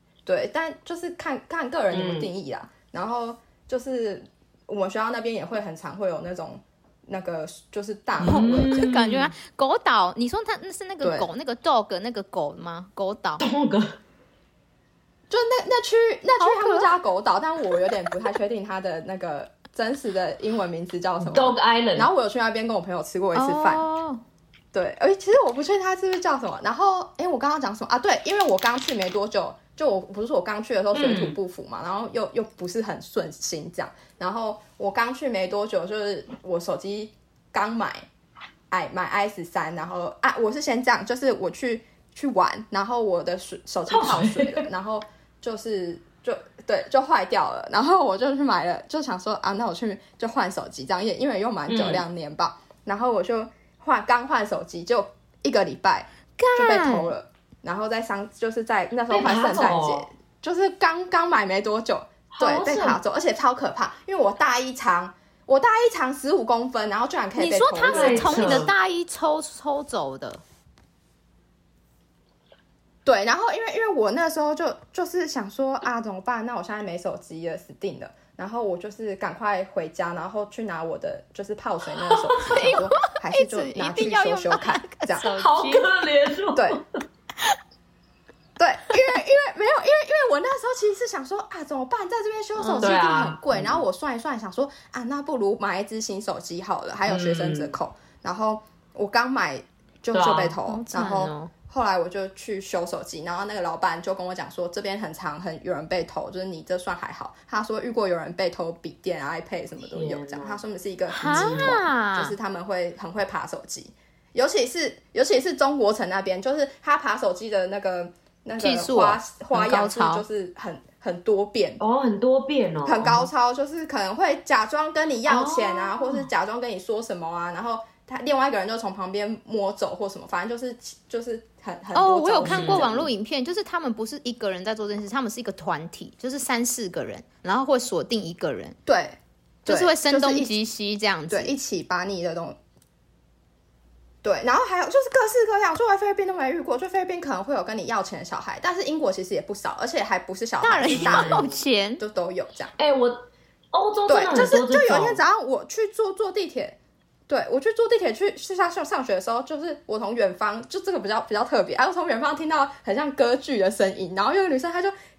对，但就是看看个人怎么定义啦。然后就是我们学校那边也会很常会有那种那个就是大麻嗯味这样。就感觉啊狗岛，你说他那是那个对狗，那个 dog 那个狗吗？狗岛， 那个 就那那区那区好他可爱们叫它狗岛，但我有点不太确定它的那个真实的英文名字叫什么。 Dog Island，然后我有去那边跟我朋友吃过一次饭，哦对，而且其实我不确定它是不是叫什么。然后，哎，我刚刚讲什么啊？对，因为我刚去没多久，就我不是说我刚去的时候水土不服嘛，然后又又不是很顺心这样。然后我刚去没多久，就是我手机刚买，哎，买 i 十三，然后啊，我是先这样，就是我去去玩，然后我的水手机泡水了，然后就是就对就坏掉了，然后我就去买了，就想说啊，那我去就换手机这样，也因为用蛮久嗯两年吧，然后我就换刚换手机就一个礼拜就被偷了，然后在商就是在那时候被快拿圣诞走节哦，就是刚刚买没多久，好对，被扯卡走，而且超可怕，因为我大一长，我大一长十五公分，然后居然可以你被说偷他走是从你的大衣抽抽走的，对，然后因为因为我那时候就就是想说啊，怎么办？那我现在没手机了，死定了。然后我就是赶快回家，然后去拿我的就是泡水那个手 机，想说还是一就直一拿去定要修用修到看，那这个样好手可机，怜哦。对。对，因为因为没有，因为因为我那时候其实是想说啊，怎么办？在这边修嗯手机对一定啊很贵。然后我算一算，想说啊，那不如买一只新手机好了，还有学生折扣。然后我刚买就嗯对啊就被偷，好然惨后哦！后来我就去修手机，然后那个老板就跟我讲说，这边很常很有人被偷，就是你这算还好。他说遇过有人被偷笔电、iPad 啊什么都有这天样哪。他说的是一个集团，哈，就是他们会很会爬手机，尤其是尤其是中国城那边，就是他爬手机的那个那技个术花哦花很样高是超就是很很多变。 哦，很多变哦，很高超，就是可能会假装跟你要钱啊，哦或是假装跟你说什么啊，然后他另外一个人就从旁边摸走或什么，反正就是就是很很多哦，我有招数看过这样网络影片，就是他们不是一个人在做这件事，他们是一个团体，就是三四个人，然后会锁定一个人，对，就是会声东击。击西这样对，子。一起把你的东对，然后还有就是各式各样，就来菲律宾都没遇过，就菲律宾可能会有跟你要钱的小孩，但是英国其实也不少，而且还不是小孩，大人是大人要钱，就都有这样。哎、我欧洲真对的，很多就是这种，就有一天早上我去坐坐地铁，对我去坐地铁去去上上上学的时候，就是我从远方就这个比较比较特别，啊，我从远方听到很像歌剧的声音，然后有个女生她就